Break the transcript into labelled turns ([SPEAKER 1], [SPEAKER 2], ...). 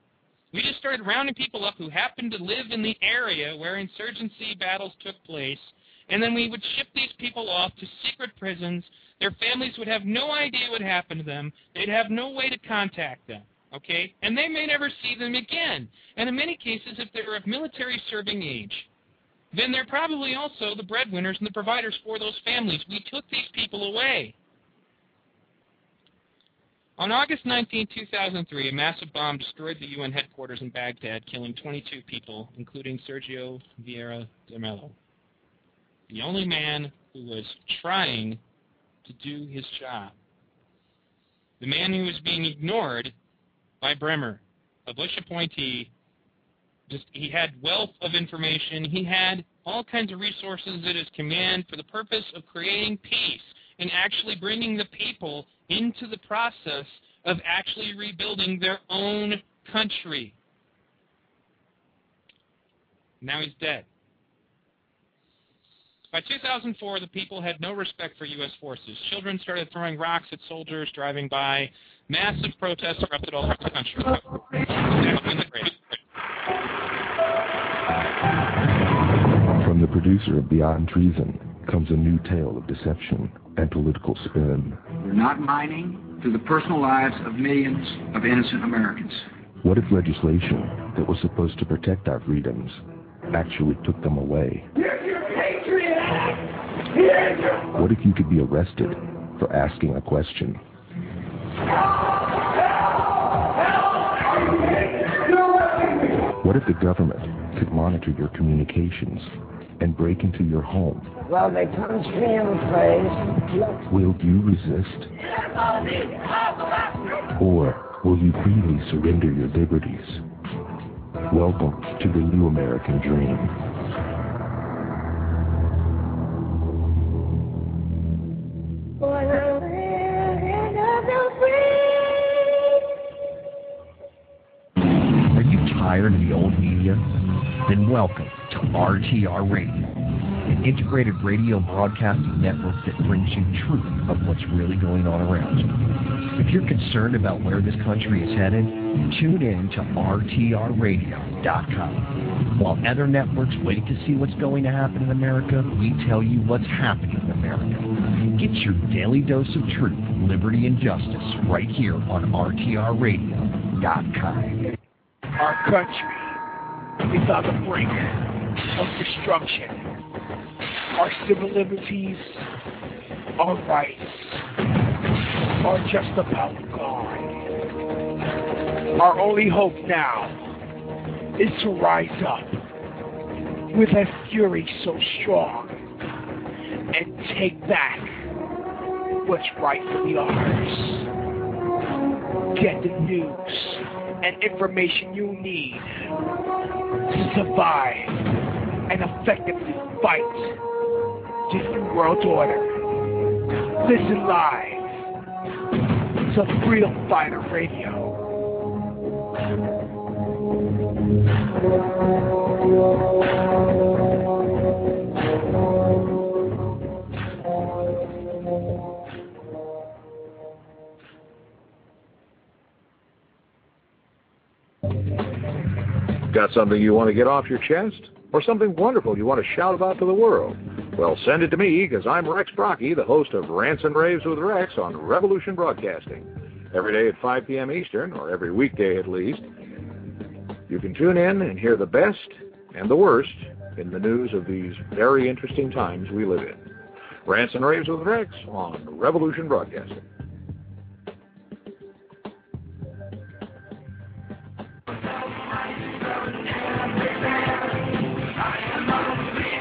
[SPEAKER 1] We just started rounding people up who happened to live in the area where insurgency battles took place, and then we would ship these people off to secret prisons. Their families would have no idea what happened to them. They'd have no way to contact them. Okay? And they may never see them again. And in many cases, if they're of military serving age, then they're probably also the breadwinners and the providers for those families. We took these people away. On August 19, 2003, a massive bomb destroyed the UN headquarters in Baghdad, killing 22 people, including Sergio Vieira de Mello, the only man who was trying to do his job. The man who was being ignored by Bremer, a Bush appointee just he had wealth of information. He had all kinds of resources at his command for the purpose of creating peace and actually bringing the people into the process of actually rebuilding their own country. Now he's dead. By 2004, the people had no respect for U.S. forces. Children started throwing rocks at soldiers driving by. Massive protests erupted all over the country.
[SPEAKER 2] From the producer of Beyond Treason comes a new tale of deception and political spin.
[SPEAKER 3] We're not mining through the personal lives of millions of innocent Americans.
[SPEAKER 2] What if legislation that was supposed to protect our freedoms actually took them away? What if you could be arrested for asking a question? What if the government could monitor your communications and break into your home?
[SPEAKER 4] Well, they punched me in the face.
[SPEAKER 2] Will you resist? Or will you freely surrender your liberties? Welcome to the new American dream.
[SPEAKER 5] Tired of the old media? Then welcome to RTR Radio, an integrated radio broadcasting network that brings you truth of what's really going on around you. If you're concerned about where this country is headed, tune in to RTRRadio.com. While other networks wait to see what's going to happen in America, we tell you what's happening in America. Get your daily dose of truth, liberty, and justice right here on RTRRadio.com.
[SPEAKER 6] Our country is on the brink of destruction. Our civil liberties, our rights are just about gone. Our only hope now is to rise up with a fury so strong and take back what's rightfully ours. Get the news and information you need to survive and effectively fight New World Order. Listen live to Freedom Fighter Radio.
[SPEAKER 7] Got something you want to get off your chest? Or something wonderful you want to shout about to the world? Well, send it to me because I'm Rex Brocky, the host of Rants and Raves with Rex on Revolution Broadcasting. Every day at 5 p.m. Eastern, or every weekday at least, you can tune in and hear the best and the worst in the news of these very interesting times we live in. Rants and Raves with Rex on Revolution Broadcasting.